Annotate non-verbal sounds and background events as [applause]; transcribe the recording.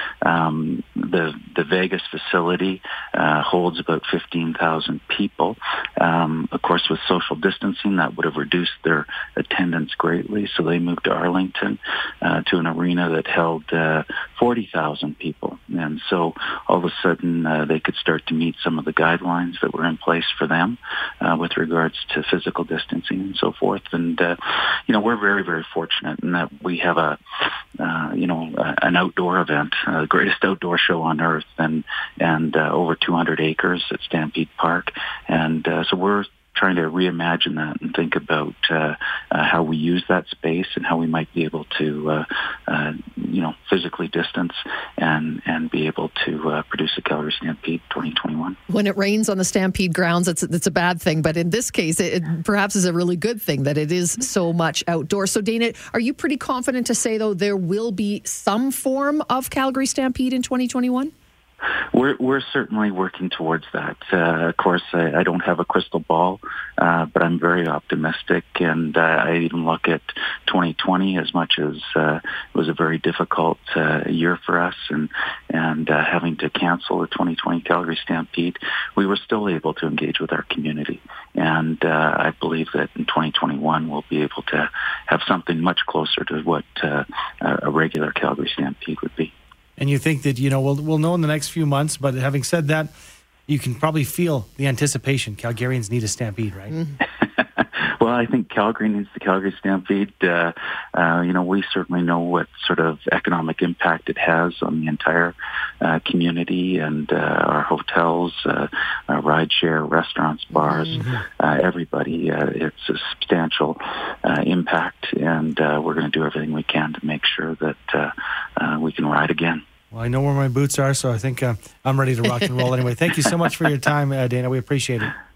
Um, the the Vegas facility uh, holds about 15,000 people. Um, of course, with social distancing, that would have reduced their attendance greatly. So they moved to Arlington uh, to an arena that held 40,000 people. And so all of a sudden uh, they could start to meet some of the guidelines that were in place for them uh, with regards to physical distancing and so forth. And, uh, you know, we're very, very fortunate in that we have a, uh, you know, an outdoor event, uh, the greatest outdoor show on earth and, and uh, over 200 acres at Stampede Park. And uh, so we're trying to reimagine that and think about uh, uh, how we use that space and how we might be able to, uh, uh you know, physically distance and and be able to uh, produce a Calgary Stampede 2021. When it rains on the Stampede grounds, it's it's a bad thing, but in this case, it, it perhaps is a really good thing that it is so much outdoors. So, Dana, are you pretty confident to say though there will be some form of Calgary Stampede in 2021? We're we're certainly working towards that. Uh, of course, I, I don't have a crystal ball, uh, but I'm very optimistic, and uh, I even look at 2020 as much as uh, it was a very difficult uh, year for us, and and uh, having to cancel the 2020 Calgary Stampede, we were still able to engage with our community, and I believe that in 2021 we'll be able to have something much closer to what a regular Calgary Stampede would be and you think that you know we'll we'll know in the next few months. But having said that, you can probably feel the anticipation. Calgarians need a stampede, right? Mm-hmm. [laughs] well, I think Calgary needs the Calgary Stampede. Uh, uh, you know, we certainly know what sort of economic impact it has on the entire uh, community and uh, our hotels, uh, our rideshare, restaurants, bars, mm-hmm. Uh, everybody. it's a substantial impact, and we're going to do everything we can to make sure that we can ride again. Well, I know where my boots are, so I think uh, I'm ready to rock and roll anyway. Thank you so much for your time, uh, Dana. We appreciate it.